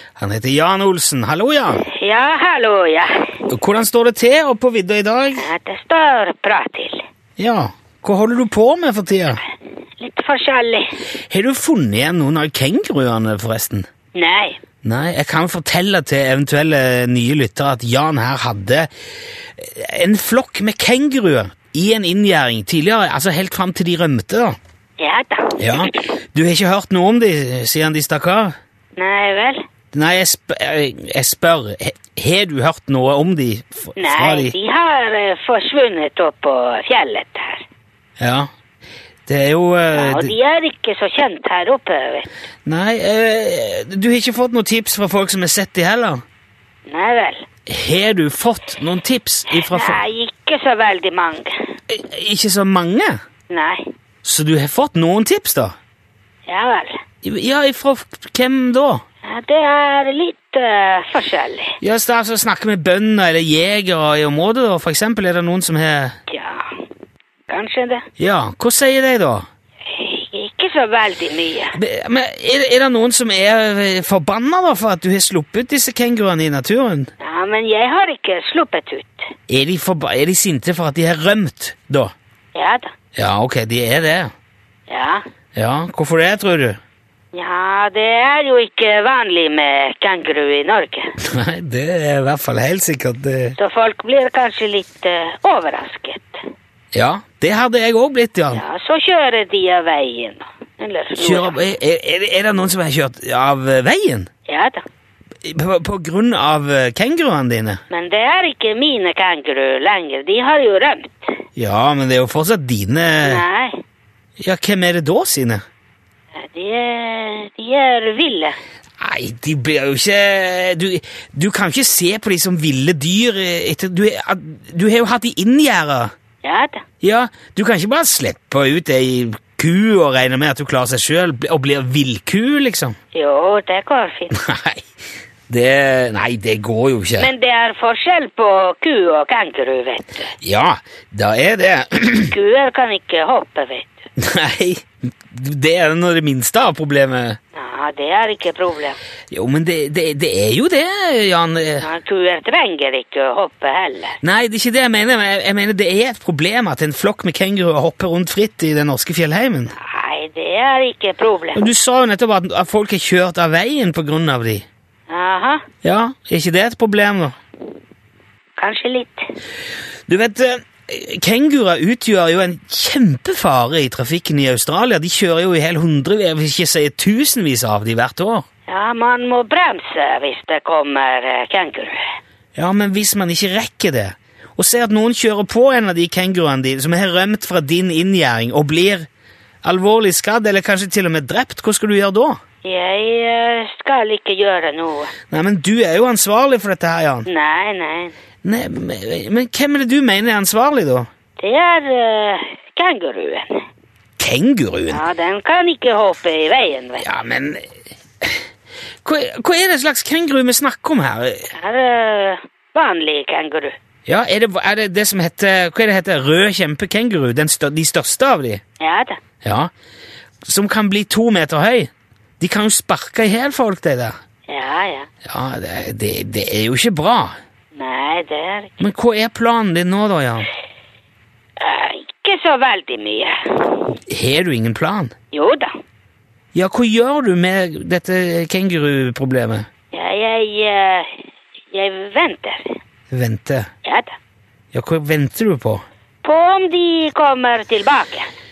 Han heter Jan Olsen. Hallo, Jan. Ja, hallo, ja. Hvordan står det til oppe på vidda i dag? ja. Det står bra til. Ja, hva holder du på med for tida? Litt forskjellig. Har du funnet igjen noen av kenguruene, forresten? Nei. Nei, jeg kan fortelle til eventuelle nye lyttere at Jan her hadde eh, en flokk med kenguruer i en inngjerding tidligere, altså helt fram til de rømte, da. Ja da. Ja, Du har ikke hørt noe om de siden de stakk av? Nei vel. Nei, jeg, sp jeg jeg spør, he- har du hørt noe om de f- fra Nei, de? de har eh, forsvunnet opp på fjellet her. Ja, det er jo eh, Ja, og d- de er ikke så kjent her oppe, vet du. Nei, eh, du har ikke fått noen tips fra folk som har sett de heller? Nei vel. Har du fått noen tips ifra folk? Nei, ikke så veldig mange. Eh, Ikke så mange? Nei. Så du har fått noen tips, da? Ja vel. Ja, ifra f- hvem da? Ja, det er litt eh, forskjellig. Ja, så altså, Snakker med bønder eller jegere i området, da, for eksempel? Er det noen som har Ja, kanskje det. Ja, hva sier de, da? Ikke så veldig mye. Be- Men er, er det noen som er eh, forbanna da, for at du har sluppet disse kenguruene i naturen? Ja, men jeg har ikke sluppet ut. Er de, forba er de sinte for at de har rømt, da? Ja da. Ja, ok, de er det. Ja. Ja, Hvorfor det, tror du? Ja, det er jo ikke vanlig med kenguru i Norge. Nei, det er i hvert fall helt sikkert eh. det. Så folk blir kanskje litt eh, overrasket. Ja, det hadde jeg òg blitt, ja. Ja, så kjører de av veien. Eller Kjør, er, er, er det noen som har kjørt av eh, veien? Ja da. På, på grunn av eh, kenguruene dine? Men det er ikke mine kenguru lenger. De har jo rømt. Ja, men det er jo fortsatt dine Nei. Ja, hvem er det da sine? De er, de er ville. Nei, de blir jo ikke du, du kan ikke se på de som ville dyr eh, etter Du, at- du har jo hatt de inngjerda. Ja da. Ja, du kan ikke bare slippe ut ei ku og regne med at du klarer seg sjøl og blir villku, liksom. Jo, det går fint. Nei det, nei, det går jo ikke. Men det er forskjell på ku og kenguru, vet du. Ja, da er det Kuer kan ikke hoppe, vet du. Nei, det er nå det minste av problemet. Ja, det er ikke problem. Jo, men det, det, det er jo det, Jan. Ja, Kuer trenger ikke å hoppe heller. Nei, det er ikke det jeg mener. men Jeg, jeg mener det er et problem at en flokk med kenguruer hopper rundt fritt i den norske fjellheimen. Nei, det er ikke problem. Men Du sa jo nettopp at, at folk har kjørt av veien på grunn av de. Aha, Ja, er ikke det et problem, da? kanskje litt. Du vet, eh, kenguruer utgjør jo en kjempefare i trafikken i Australia. De kjører jo i hele hundre, jeg vil ikke si tusenvis av de hvert år. Ja, man må bremse hvis det kommer eh, kenguru. Ja, men hvis man ikke rekker det, og ser at noen kjører på en av de kenguruene dine som har rømt fra din inngjerding og blir alvorlig skadd, eller kanskje til og med drept, hva skal du gjøre da? Jeg eh, skal ikke gjøre noe. Nei, men du er jo ansvarlig for dette her, Jan. Nei, nei. Nei, men, men hvem er det du mener er ansvarlig, da? Det er eh, kenguruen. Kenguruen? Ja, den kan ikke hoppe i veien, vet du. Ja, men hva, hva er det slags kenguru vi snakker om her? Det er eh, vanlig kenguru. Ja, er det, er det det som heter Hva er det heter? Rød kjempekenguru? Den stør, de største av de? Ja da. Ja. Som kan bli to meter høy. De kan jo sparke i hjel folk, de der. Ja, ja. Ja, det, det, det er jo ikke bra. Nei, det er Men hva er planen din nå, da, Jan? eh, ikke så veldig mye. Har du ingen plan? Jo da. Ja, hva gjør du med dette kenguruproblemet? Ja, jeg, eh, jeg venter. Vente. Ja da. Ja, hva venter du på? På om de kommer tilbake.